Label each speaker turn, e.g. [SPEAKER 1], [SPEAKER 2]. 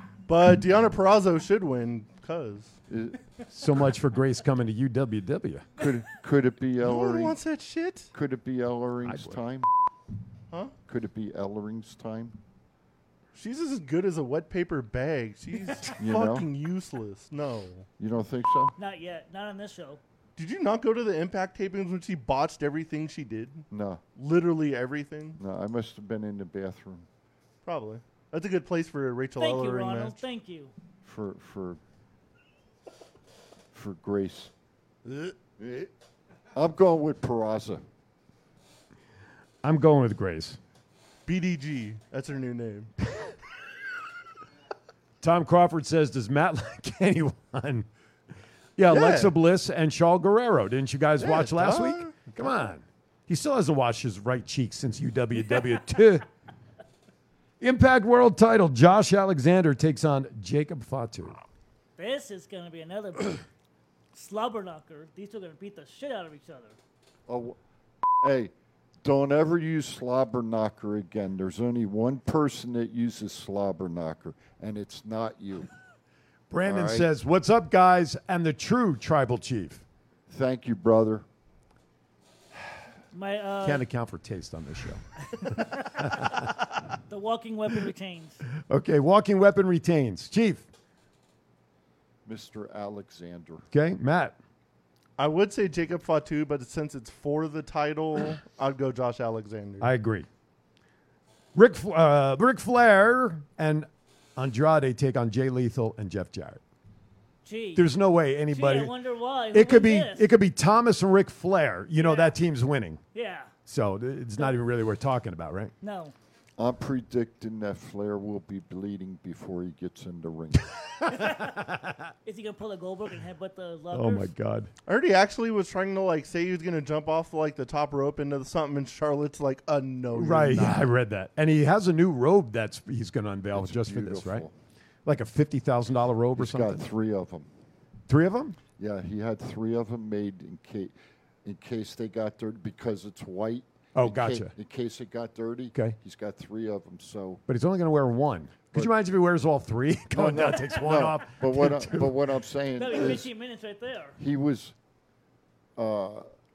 [SPEAKER 1] But Deanna Perrazzo should win, cause
[SPEAKER 2] So much for Grace coming to UWW.
[SPEAKER 3] Could could it be
[SPEAKER 1] no one
[SPEAKER 3] Ellering?
[SPEAKER 1] wants that shit.
[SPEAKER 3] Could it be Ellering's time?
[SPEAKER 1] Huh?
[SPEAKER 3] Could it be Ellering's time?
[SPEAKER 1] She's as good as a wet paper bag. She's
[SPEAKER 3] You know?
[SPEAKER 1] fucking useless. No.
[SPEAKER 3] You don't think so?
[SPEAKER 4] Not yet. Not on this show.
[SPEAKER 1] Did you not go to the Impact tapings when she botched everything she did?
[SPEAKER 3] No,
[SPEAKER 1] Literally everything.
[SPEAKER 3] no. I must have been in the bathroom
[SPEAKER 1] Probably. That's a good place for a Rachel
[SPEAKER 4] Thank you,
[SPEAKER 1] Ellering
[SPEAKER 4] Ronald.
[SPEAKER 1] match.
[SPEAKER 4] Thank you.
[SPEAKER 3] for for for Grace. I'm going with Peraza.
[SPEAKER 2] I'm going with Grace.
[SPEAKER 1] BDG. That's her new name.
[SPEAKER 2] Tom Crawford says, Does Matt like anyone? Yeah,
[SPEAKER 1] Yeah.
[SPEAKER 2] Alexa Bliss and Shaw Guerrero. Didn't you guys
[SPEAKER 1] Yeah,
[SPEAKER 2] watch last
[SPEAKER 1] duh.
[SPEAKER 2] week? Come on. He still hasn't washed his right cheek since UWW2. Impact World title. Josh Alexander takes on Jacob Fatu.
[SPEAKER 4] This is going to be another slobber knocker. These two are going to beat the shit out of each other.
[SPEAKER 3] Oh, hey, don't ever use slobber knocker again. There's only one person that uses slobber knocker, and it's not you.
[SPEAKER 2] Brandon
[SPEAKER 3] All right.
[SPEAKER 2] says, What's up, guys? And the true tribal chief.
[SPEAKER 3] Thank you, brother.
[SPEAKER 4] My uh,
[SPEAKER 2] Can't account for taste on this show.
[SPEAKER 4] the walking weapon retains.
[SPEAKER 2] Okay, walking weapon retains. Chief.
[SPEAKER 3] Mr. Alexander.
[SPEAKER 2] Okay, Matt.
[SPEAKER 1] I would say Jacob Fatu, but since it's for the title, I'd go Josh Alexander.
[SPEAKER 2] I agree. Rick, F- uh, Rick Flair and Andrade take on Jay Lethal and Jeff Jarrett.
[SPEAKER 4] Gee.
[SPEAKER 2] There's no way
[SPEAKER 4] Gee,
[SPEAKER 2] anybody.
[SPEAKER 4] I wonder why. Who
[SPEAKER 2] It could
[SPEAKER 4] wins
[SPEAKER 2] be
[SPEAKER 4] this?
[SPEAKER 2] it could be Thomas and Rick Flair. You know that team's winning,
[SPEAKER 4] Yeah.
[SPEAKER 2] so th- it's not even really worth talking about, right?
[SPEAKER 4] No.
[SPEAKER 3] I'm predicting that Flair will be bleeding before he gets in the ring.
[SPEAKER 4] Is he going to pull a Goldberg and headbutt
[SPEAKER 1] Oh
[SPEAKER 4] the lockers?
[SPEAKER 2] god!
[SPEAKER 1] I already actually was trying to like say he was gonna jump off like the top rope into something, and Charlotte's like, "Uh, no, you're
[SPEAKER 2] Right, yeah,
[SPEAKER 1] not.
[SPEAKER 2] I read that, and he has a new robe that's he's going to unveil just for this, right? Like a fifty thousand dollar robe or
[SPEAKER 3] He's
[SPEAKER 2] something.
[SPEAKER 3] got three of them.
[SPEAKER 2] Three of them?
[SPEAKER 3] Yeah, he had three of them made in case, in case they got dirty because it's white.
[SPEAKER 2] Oh,
[SPEAKER 3] In ca-
[SPEAKER 2] gotcha.
[SPEAKER 3] in case it got dirty.
[SPEAKER 2] 'Kay.
[SPEAKER 3] He's got three of them. So
[SPEAKER 2] but he's only going to wear one. Could you imagine if he wears all three?
[SPEAKER 3] No,
[SPEAKER 2] Going
[SPEAKER 3] Oh, no,
[SPEAKER 2] down, takes one
[SPEAKER 3] no,
[SPEAKER 2] off.
[SPEAKER 3] But what? I,
[SPEAKER 2] two.
[SPEAKER 3] but what I'm saying
[SPEAKER 4] That'd be
[SPEAKER 3] is,
[SPEAKER 4] 15 minutes right there.
[SPEAKER 3] he was. Uh,